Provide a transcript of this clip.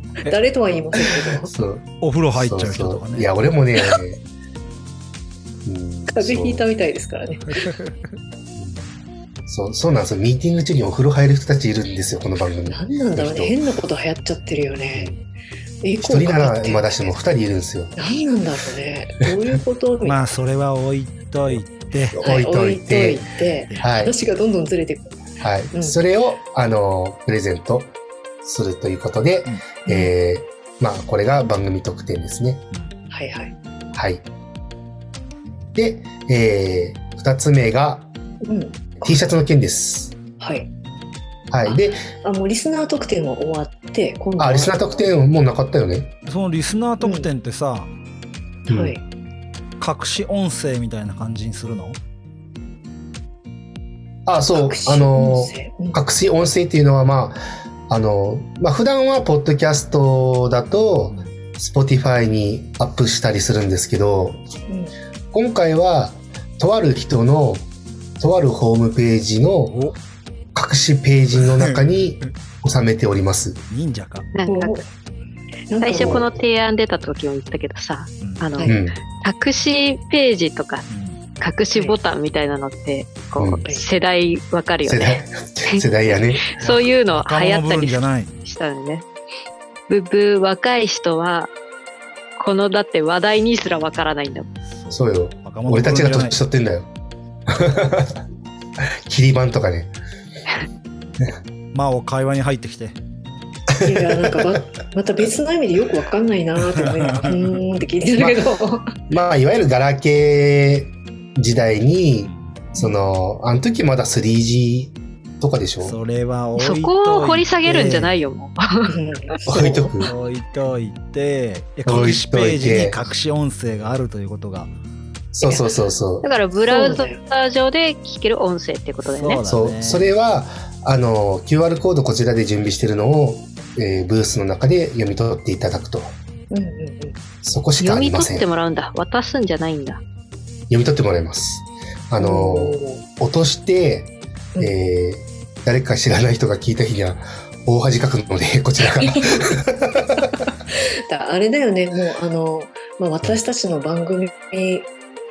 誰とは言いませんけ どそうお風呂入っちゃう人とかそうそうね。いや、俺もね、うん風邪ひいたみたいですからねそうそうなんですよ。ミーティング中にお風呂入る人たちいるんですよ、この番組。何なんだろうね人変なこと流行っちゃってるよね一一人ならまだしても二人いるんですよ。何なんだろうねどういう ことみたいまなあそれは置いといて。置いといはい置いてといてはい。話がどんどんずれてくるはい、うんそれを、あの、プレゼントするということで、えーまあ、これが番組特典ですね。はいはいはい。で、えー、二つ目がうん T シャツの件です。はいはい。で、あもうリスナー特典は終わって今はあ、リスナー特典もうなかったよね。そのリスナー特典ってさ、はい隠し音声みたいな感じにするのあ、そう隠、しあの音、声うん隠し音声っていうのは、まあ、あの、まあ、普段は、ポッドキャストだと、Spotify にアップしたりするんですけど、うん今回は、とある人の、とあるホームページのお隠しページの中に収めております。忍者か。なんかもうなんか最初もうこの提案出た時も言ったけどさ、うんあの、はういん。隠しページとかうん隠しボタンみたいなのって、こうう、ん世代わかるよ世ね。代、世代やね。そういうの若流行っ者部た分りじゃない。したよね。ブブー若い人は、このだって話題にすらわからないんだもん。そうよ。若者俺部た分ちじゃがない年取ってんだよ。 切り板とかね。まあお会話に入ってきて。いやなんかばまた別の意味でよくわかんないなーって思いながら うーんって聞いてたけど、まあ、いわゆるガラケー時代に、その、あの時まだ 3G とかでしょそれは置いそといてこを掘り下げるんじゃないよ、もう。置いとく。置いといていや置隠いしといてページに隠し音声があるということがそうそうそうそだからブラウザー上で聞ける音声ってことだよねう。。そう、それは、あの、QR コードこちらで準備してるのを、えーブースの中で読み取っていただくと。うんうんうんうんそこしかあ読りみま取せん。って読もらうんだ。渡すんじゃないんだ。み取ってもらいます。あの、落として、うんえー誰か知らない人が聞いた日には、大恥かくので、 こちらが。だあれだよねもうあの、まあ、私たちの番組